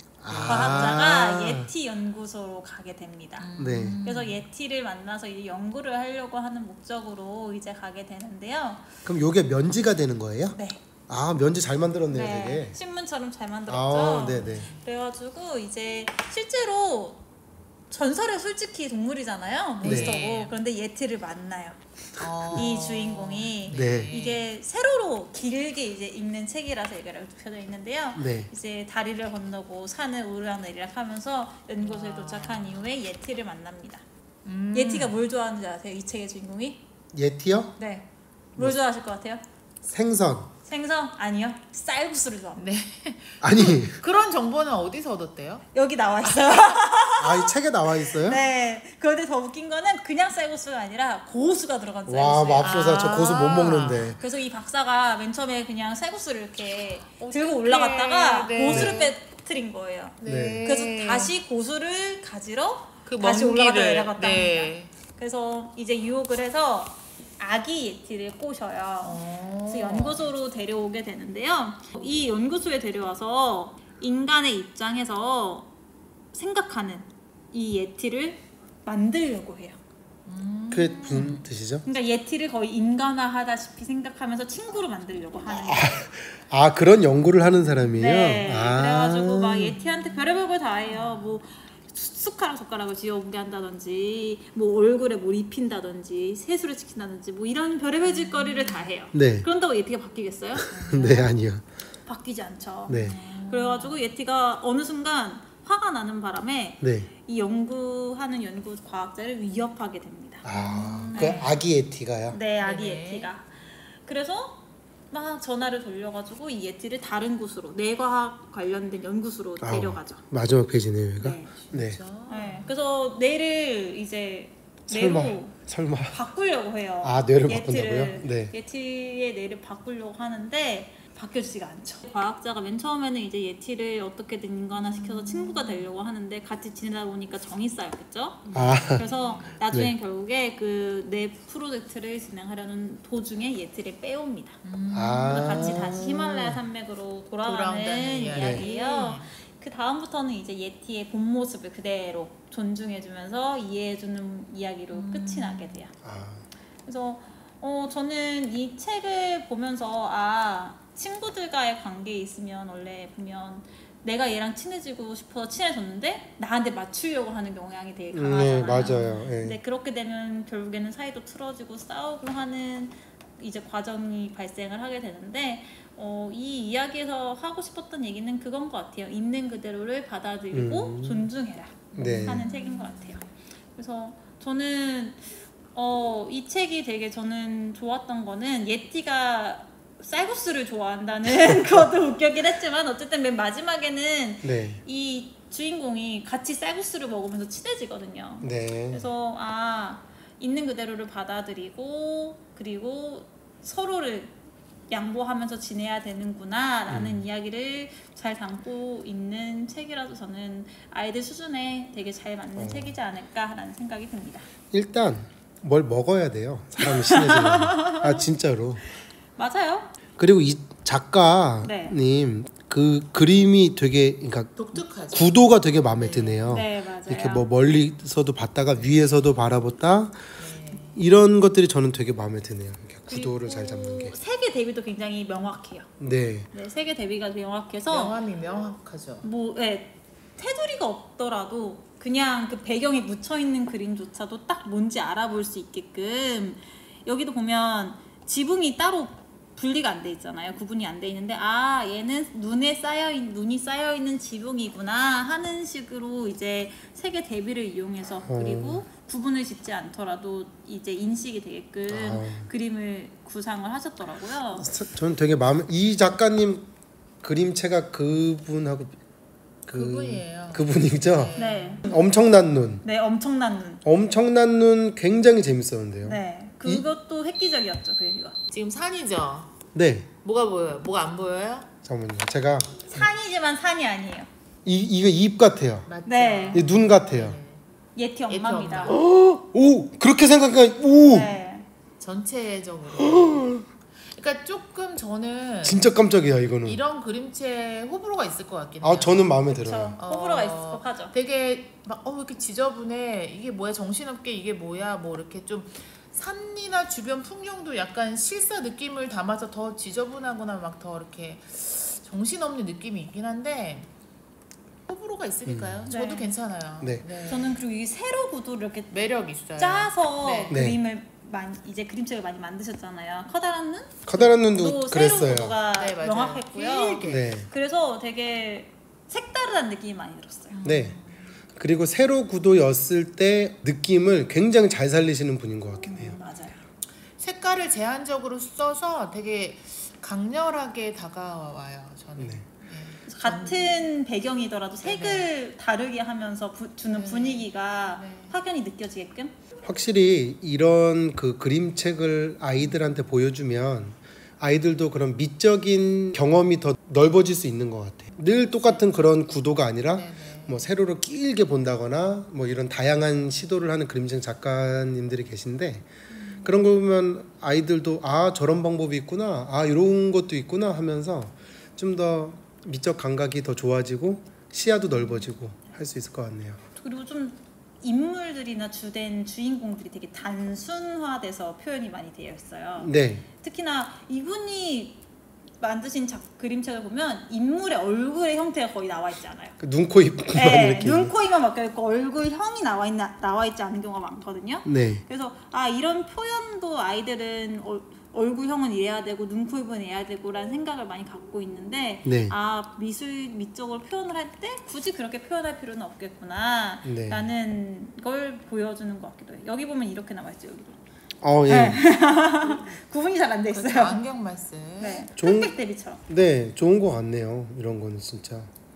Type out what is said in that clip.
아. 과학자가 예티 연구소로 가게 됩니다. 네. 그래서 예티를 만나서 이 연구를 하려고 하는 목적으로 이제 가게 되는데요. 그럼 요게 면지가 되는 거예요? 네. 아, 면지 잘 만들었네요, 네. 되게. 신문처럼 잘 만들었죠. 아, 네, 네. 그래가지고 이제 실제로 전설의 솔직히 동물이잖아요 몬스터고 네. 그런데 예티를 만나요 어. 이 주인공이 네. 이게 세로로 길게 이제 읽는 책이라서 이렇게 펴져 있는데요 네. 이제 다리를 건너고 산을 오르락내리락 하면서 연구소에 도착한 이후에 예티를 만납니다 음. 예티가 뭘 좋아하는지 아세요? 이 책의 주인공이? 예티요? 네. 뭐뭘 좋아하실 것 같아요? 생선. 생선? 아니요. 쌀국수를 좋아합니다. 네. 아니, 그런 정보는 어디서 얻었대요? 여기 나와 있어요. 아, 이 책에 나와 있어요? 네. 그런데 더 웃긴 거는 그냥 쌀국수가 아니라 고수가 들어간 쌀국수예요. 와, 맙소사. 저 아. 고수 못 먹는데. 그래서 이 박사가 맨 처음에 그냥 쌀국수를 이렇게 들고 어떡해. 올라갔다가 네. 고수를 빼뜨린 거예요. 네. 그래서 다시 고수를 가지러 그 다시 먼 올라갔다 내려갔다 네. 합니다. 그래서 이제 유혹을 해서 아기 예티를 꼬셔요. 어. 그래서 연구소로 데려오게 되는데요. 이 연구소에 데려와서 인간의 입장에서 생각하는 이 예티를 만들려고 해요. 그게 무슨 뜻이죠? 그러니까 예티를 거의 인간화하다시피 생각하면서 친구로 만들려고 하는 거예요. 아, 그런 연구를 하는 사람이에요? 네. 아. 그래가지고 막 예티한테 별의별 걸 다 해요. 뭐 숟가락 젓가락을 쥐어오게 한다든지 뭐 얼굴에 뭘 입힌다든지 세수를 시킨다든지 뭐 이런 별의별 짓거리를 다 해요. 네. 그런다고 예티가 바뀌겠어요? 네, 아니요. 바뀌지 않죠. 네. 그래가지고 예티가 어느 순간 화가 나는 바람에 네. 이 연구하는 연구 과학자를 위협하게 됩니다. 아, 그 네. 아기 예티가요? 네, 아기 네네. 예티가. 그래서 막 전화를 돌려가지고 이 예티를 다른 곳으로 뇌과학 관련된 연구소로 아우, 데려가죠. 마지막 페이지네요, 여기가. 네. 네. 진짜? 네. 그래서 뇌를 이제 설마, 뇌로 설마. 바꾸려고 해요. 아, 뇌를 예티를. 바꾼다고요? 네. 예티의 뇌를 바꾸려고 하는데 바뀌어지지가 않죠. 과학자가 맨 처음에는 이제 예티를 어떻게든 인간화 시켜서 친구가 되려고 하는데 같이 지내다 보니까 정이 쌓였겠죠. 아, 그래서 나중에 네. 결국에 그뇌 프로젝트를 진행하려는 도중에 예티를 빼옵니다. 아. 그래서 같이 다시 히말라야 산맥으로 돌아가는 돌아온다는 이야기. 이야기예요. 그 다음부터는 이제 예티의 본 모습을 그대로 존중해주면서 이해해주는 이야기로 끝이 나게 돼요. 아, 그래서 어, 저는 이 책을 보면서 아 친구들과의 관계에 있으면 원래 보면 내가 얘랑 친해지고 싶어서 친해졌는데 나한테 맞추려고 하는 경향이 되게 강하잖아요. 네, 맞아요. 예. 근데 그렇게 되면 결국에는 사이도 틀어지고 싸우고 하는 이제 과정이 발생을 하게 되는데 어, 이 이야기에서 하고 싶었던 얘기는 그건 것 같아요. 있는 그대로를 받아들이고 음. 존중해라 네. 하는 책인 것 같아요. 그래서 저는 어, 이 책이 되게 저는 좋았던 거는 예티가 쌀국수를 좋아한다는 것도 웃겼긴 했지만 어쨌든 맨 마지막에는 네. 이 주인공이 같이 쌀국수를 먹으면서 친해지거든요. 네. 그래서 아 있는 그대로를 받아들이고 그리고 서로를 양보하면서 지내야 되는구나라는 음. 이야기를 잘 담고 있는 책이라서 저는 아이들 수준에 되게 잘 맞는 어. 책이지 않을까라는 생각이 듭니다. 일단 뭘 먹어야 돼요. 사람이 친해지면. 아, 진짜로. 맞아요. 그리고 이 작가님 그 그림이 되게 그러니까 독특하죠. 구도가 되게 마음에 드네요. 네 맞아요. 이렇게 뭐 멀리서도 봤다가 위에서도 바라봤다 이런 것들이 저는 되게 마음에 드네요. 이렇게 구도를 잘 잡는 게. 세계 대비도 굉장히 명확해요. 네. 네, 세계 대비가 명확해서 명함이 명확하죠. 뭐 네, 테두리가 없더라도 그냥 그 배경에 묻혀 있는 그림조차도 딱 뭔지 알아볼 수 있게끔 여기도 보면 지붕이 따로 분리가 안 돼 있잖아요. 구분이 안 돼 있는데 아 얘는 눈에 쌓여 있, 눈이 쌓여 있는 지붕이구나 하는 식으로 이제 색의 대비를 이용해서 어. 그리고 구분을 짓지 않더라도 이제 인식이 되게끔 아. 그림을 구상을 하셨더라고요. 저는 되게 마음에 이 작가님 그림체가 그분하고 그 그분이에요. 그분이죠. 네, 엄청난 눈. 네 엄청난 눈. 엄청난 눈 굉장히 재밌었는데요. 네, 그것도 획기적이었죠 그리고. 지금 산이죠. 네. 뭐가 보여요? 뭐가 안 보여요? 잠깐만요. 제가 산이지만 산이 아니에요. 이 이거 입 같아요. 맞죠? 네. 이눈 같아요. 예티 예티 엄마입니다. 엄마. 오 그렇게 생각하니까 오 네. 전체적으로. 그러니까 조금 저는 진짜 깜짝이야 이거는. 이런 그림체 호불호가 있을 것 같긴 해요. 아 저는 마음에 그렇죠. 들어요. 호불호가 어, 있을 법하죠. 되게 막 어 왜 이렇게 지저분해 이게 뭐야 정신없게 이게 뭐야 뭐 이렇게 좀 산이나 주변 풍경도 약간 실사 느낌을 담아서 더 지저분하거나 막 더 이렇게 정신없는 느낌이 있긴 한데 호불호가 있으니까요. 음. 저도 네. 괜찮아요. 네. 저는 그리고 이 세로 구도를 이렇게 매력 있어요. 짜서 네. 네. 그림을 많이 이제 그림책을 많이 만드셨잖아요. 커다란 눈? 커다란 눈도 그랬어요. 구도가 네, 맞아요. 명확했고요. 네. 그래서 되게 색다르다는 느낌이 많이 들었어요. 네. 그리고 세로 구도였을 때 느낌을 굉장히 잘 살리시는 분인 것 같긴 해요. 음, 맞아요. 색깔을 제한적으로 써서 되게 강렬하게 다가와요. 저는. 네. 그래서 같은 배경이더라도 색을 다르게 하면서 부- 주는 네. 분위기가 네. 확연히 느껴지게끔 확실히 이런 그 그림책을 아이들한테 보여주면 아이들도 그런 미적인 경험이 더 넓어질 수 있는 것 같아요. 늘 똑같은 그런 구도가 아니라 네네. 뭐 세로로 길게 본다거나 뭐 이런 다양한 시도를 하는 그림책 작가님들이 계신데 그런 거 보면 아이들도 아 저런 방법이 있구나 아 이런 것도 있구나 하면서 좀 더 미적 감각이 더 좋아지고 시야도 넓어지고 할 수 있을 것 같네요. 그리고 좀 인물들이나 주된 주인공들이 되게 단순화돼서 표현이 많이 되어 있어요. 네, 특히나 이분이 만드신 작 그림책을 보면 인물의 얼굴의 형태가 거의 나와 있지 않아요. 그 눈, 코, 입 네, 느낌. 눈, 코, 입만 바뀌어 있고 얼굴 형이 나와 있나 나와 있지 않은 경우가 많거든요. 네, 그래서 아 이런 표현도 아이들은 얼, 얼굴형은 이래야 되고 눈, 코, 입은 이래야 되고라는 생각을 많이 갖고 있는데 네. 아 미술 미적으로 표현을 할 때 굳이 그렇게 표현할 필요는 없겠구나 네. 라는 걸 보여주는 것 같기도 해요. 여기 보면 이렇게 나와 있죠. 여기도 어, 예. 네. 구분이 잘 안 돼 그렇죠. 있어요. 안경 말씀. 네, 좋은- 흑백 대비처럼. 네, 좋은 것 같네요. 이런 거는 진짜.